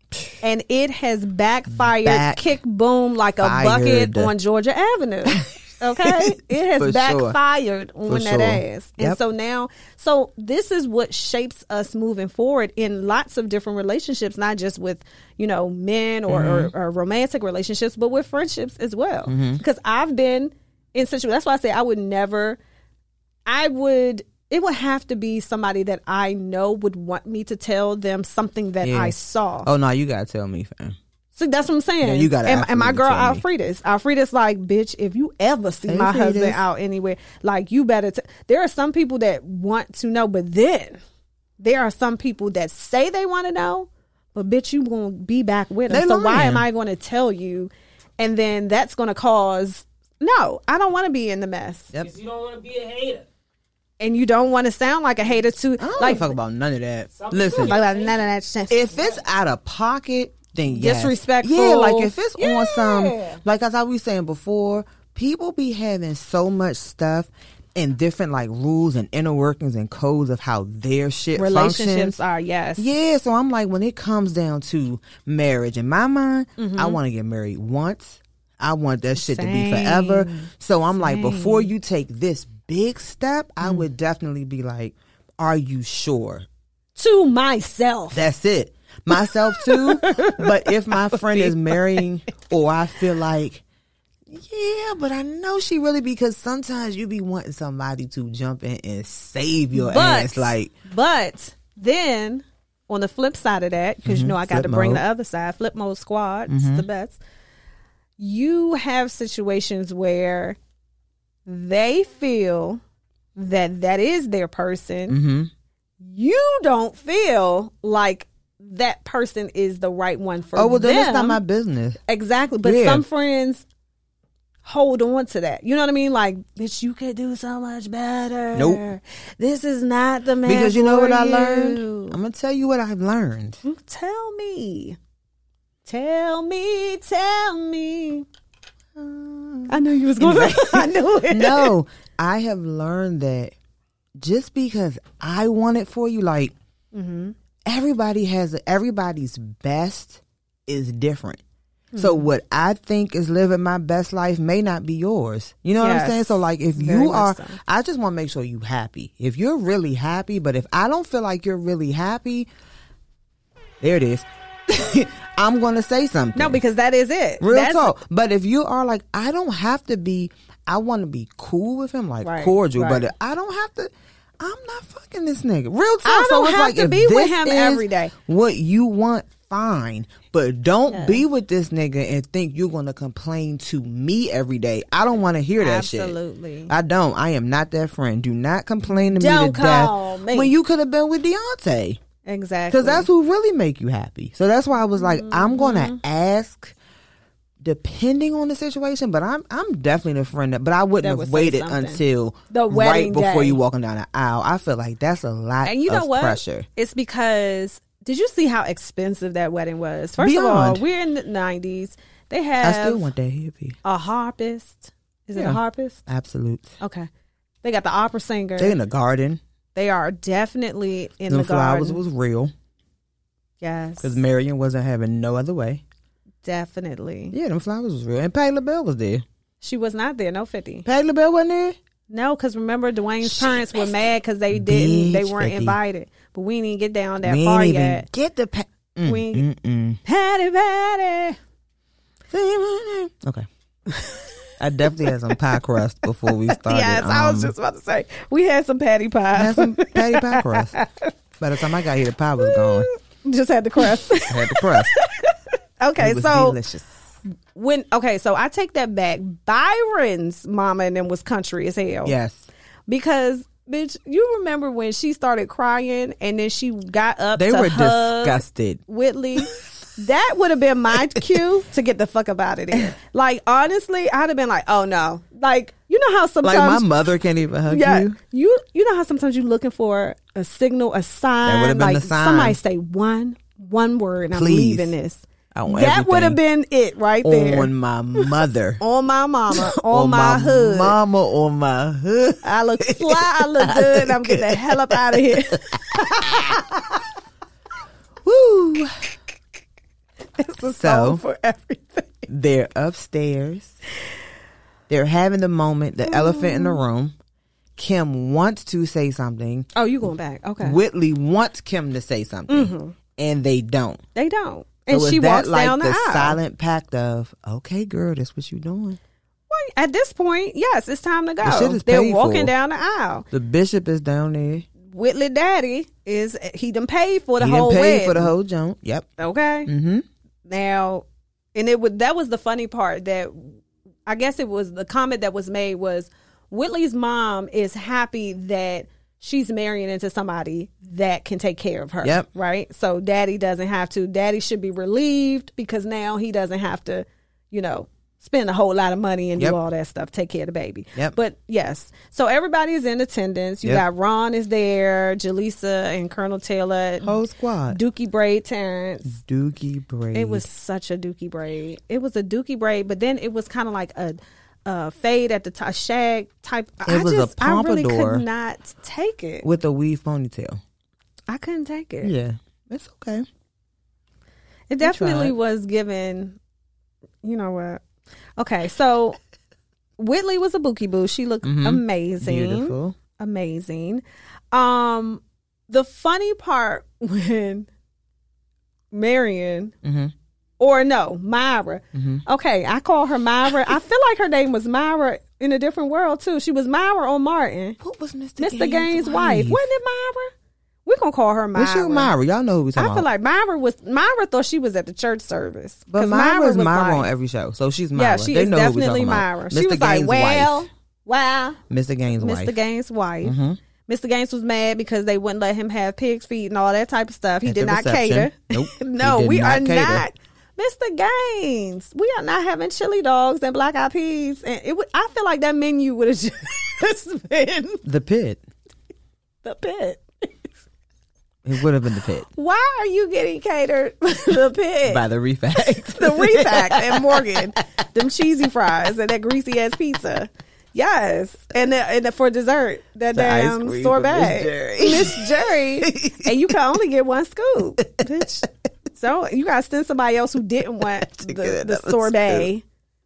and it has backfired, Back- kick boom like a bucket fired. on Georgia Avenue. Okay, it has For sure. backfired on For that sure. ass, and Yep. so now, so this is what shapes us moving forward in lots of different relationships, not just with you know men or, Mm-hmm. or, or romantic relationships, but with friendships as well. Because I've been in situations. That's why I say I would never. I would. It would have to be somebody that I know would want me to tell them something that I Yes. saw. Oh no, you gotta tell me, fam. See, that's what I'm saying. Yeah, you gotta and, and my absolutely girl tell me. Alfreda's. Alfreda's like, bitch, if you ever see my husband Alfreda's. out anywhere, like you better. T-. There are some people that want to know, but then there are some people that say they want to know, but bitch, you gonna be back with them. They So why lying. am I going to tell you? And then that's going to cause. No, I don't want to be in the mess, Yep. Because you don't want to be a hater. and you don't want to sound like a hater too. I don't Like, talk about none of that. Some- Listen, like none of that shit. if it's out of pocket, then yes. Disrespectful. Yeah, like if it's Yeah. on some, like as I was saying before, people be having so much stuff and different like rules and inner workings and codes of how their shit relationships functions. are yes, Yeah, so I'm like, when it comes down to marriage, in my mind, I Mm-hmm. want to get married once. I want that shit to be forever. So I'm like, before you take this big step, Mm. I would definitely be like, are you sure? to myself. That's it. Myself too. but if my friend is marrying, or I feel like, yeah, but I know she really because sometimes you be wanting somebody to jump in and save your ass. Like, but then on the flip side of that, because you know I got Mm-hmm. flip to bring the mode. Mm-hmm. other side, flip mode squad, it's the best. You have situations where they feel that that is their person. Mm-hmm. You don't feel like that person is the right one for oh well, then them. it's not my business. Exactly. But Yeah. some friends hold on to that. You know what I mean? Like, bitch, you could do so much better. Nope. This is not the man. Because you know for what I you. Mm, learned? I'm gonna tell you what I've learned. Tell me. Tell me, tell me. I knew you was going to. I knew it. Uh, no, I have learned that just because I want it for you, like Mm-hmm. everybody has everybody's best is different. So Mm-hmm. what I think is living my best life may not be yours. You know what Yes. I'm saying? So like if Very you much are so. I just want to make sure you happy. If you're really happy, but if I don't feel like you're really happy, there it is. I'm going to say something. No, because that is it. Real That's- talk. But if you are like, I don't have to be, I want to be cool with him, like Right, cordial, right. but I don't have to. I'm not fucking this nigga. Real talk. I so don't it's have like, to if be with this him is every day. What you want, fine. But don't be with this nigga and think you're gonna complain to me every day. I don't want to hear that Absolutely. shit. I don't. I am not that friend. Do not complain to me Don't to call death me. when you could have been with Deontay Exactly. Mm-hmm. because that's who really make you happy. So that's why I was like, I'm gonna ask, depending on the situation. But I'm I'm definitely the friend that. But I That wouldn't would say have waited something. until The wedding right before day. you walking down the aisle. I feel like that's a lot. And you of know what? Pressure. It's because did you see how expensive that wedding was? First Beyond. of all, we're in the nineties. They I have still want that hippie. a harpist. Is it a Yeah. harpist? Absolute. Okay. They got the opera singer. They They, in the garden. are definitely in Them the flowers garden. was real yes, because Marion wasn't having no other way. definitely. Yeah, them flowers was real, and Patty LaBelle was there. She was not there. No fifty. Patty LaBelle wasn't there. No, because remember Dwayne's parents were mad because they didn't. They Bitch, weren't 50. invited. But we didn't get down that we far ain't even yet. get the. Pa- Mm, We- mm, mm. Patty, Patty. Okay. I definitely had some pie crust before we started. Yes, I was Um, just about to say we had some patty pie. I had some patty pie crust. By the time I got here, the pie was gone. just had the crust. I had the crust. okay, it was so delicious. when okay, so I take that back. Byron's mama and them was country as hell. Yes, because bitch, you remember when she started crying and then she got up. they to were hug disgusted. Whitley. That would have been my cue to get the fuck up out of there. Like honestly, I'd have been like, "Oh no!" Like you know how sometimes Like my mother can't even hug Yeah, you. you you know how sometimes you're looking for a signal, a sign. would've been like the sign. somebody say one one word, and Please. I'm leaving this. I want that would have everything been it right there. on my mother, On my mama, on, my, hood. mama, on my hood. I look fly, I look good. I'm getting the hell up out of here. Woo! It's a So- Oh. song for everything. They're upstairs. They're having the moment, the elephant in the room. Kim wants to say something. Oh, you going back? Okay. Whitley wants Kim to say something, and they don't. they don't. And so she is that walks like down the, the aisle. silent pact of okay, girl, that's what you doing. Well, At this point, yes, it's time to go. shit is They're paid walking for. down the aisle. The bishop is down there. Whitley Daddy is he done paid for the he whole didn't pay wedding. for the whole jump. Yep. Okay. Mm-hmm. Now, and it would that was the funny part that I guess it was the comment that was made was Whitley's mom is happy that she's marrying into somebody that can take care of her. Yep. Right. So daddy doesn't have to. Daddy should be relieved because now he doesn't have to, you know, spend a whole lot of money and Yep. do all that stuff, take care of the baby. Yep. But yes. So everybody is in attendance. You Yep. got Ron is there, Jaleesa and Colonel Taylor. Whole squad. Dookie braid Terrence. Doogie Braid. It was such a dookie braid. It was a dookie braid, but then it was kind of like a, a fade at the top, shag type. I It was a just, I really pompadour. could not take it. with a weave ponytail. I couldn't take it. Yeah. It's okay. It definitely tried. was given. You know what? Okay, so Whitley was a bookie boo. She looked amazing. Mm-hmm. Beautiful. amazing. Um, the funny part when Marion Mm-hmm. or no Myra, okay, I call her Myra. I feel like her name was Myra in a different world too. She was Myra on Martin, What was Mr. Mr. Gaines' wife. Wasn't it Myra? We're gonna call her Myra. What's your Myra? Y'all know who we talking I feel about. like Myra was Myra thought she was at the church service, But 'Cause Myra's was Myra like- on every show, so she's Myra. Yeah, she they is know who we definitely talking about. Myra. Mr. She was like, Gaines' well, wife. wow. Mr. Gaines' wife. Mm-hmm. Mr. Gaines' wife. Mr. Gaines was mad because they wouldn't let him have pig's feet and all that type of stuff. He At did the not reception. cater. Nope. no, He did we not are cater. not. Mr. Gaines, we are not having chili dogs and black eyed peas. And it would, I feel like that menu would have just been The pit. the pit. It would have been the pit Why are you getting catered the pit? by the refact. the refact and Morgan, them cheesy fries and that greasy ass pizza. Yes, and the, and the, for dessert that The ice damn cream sorbet, from Miss Jerry, and you can only get one scoop, bitch. So you gotta send somebody else who didn't want the, get the another sorbet.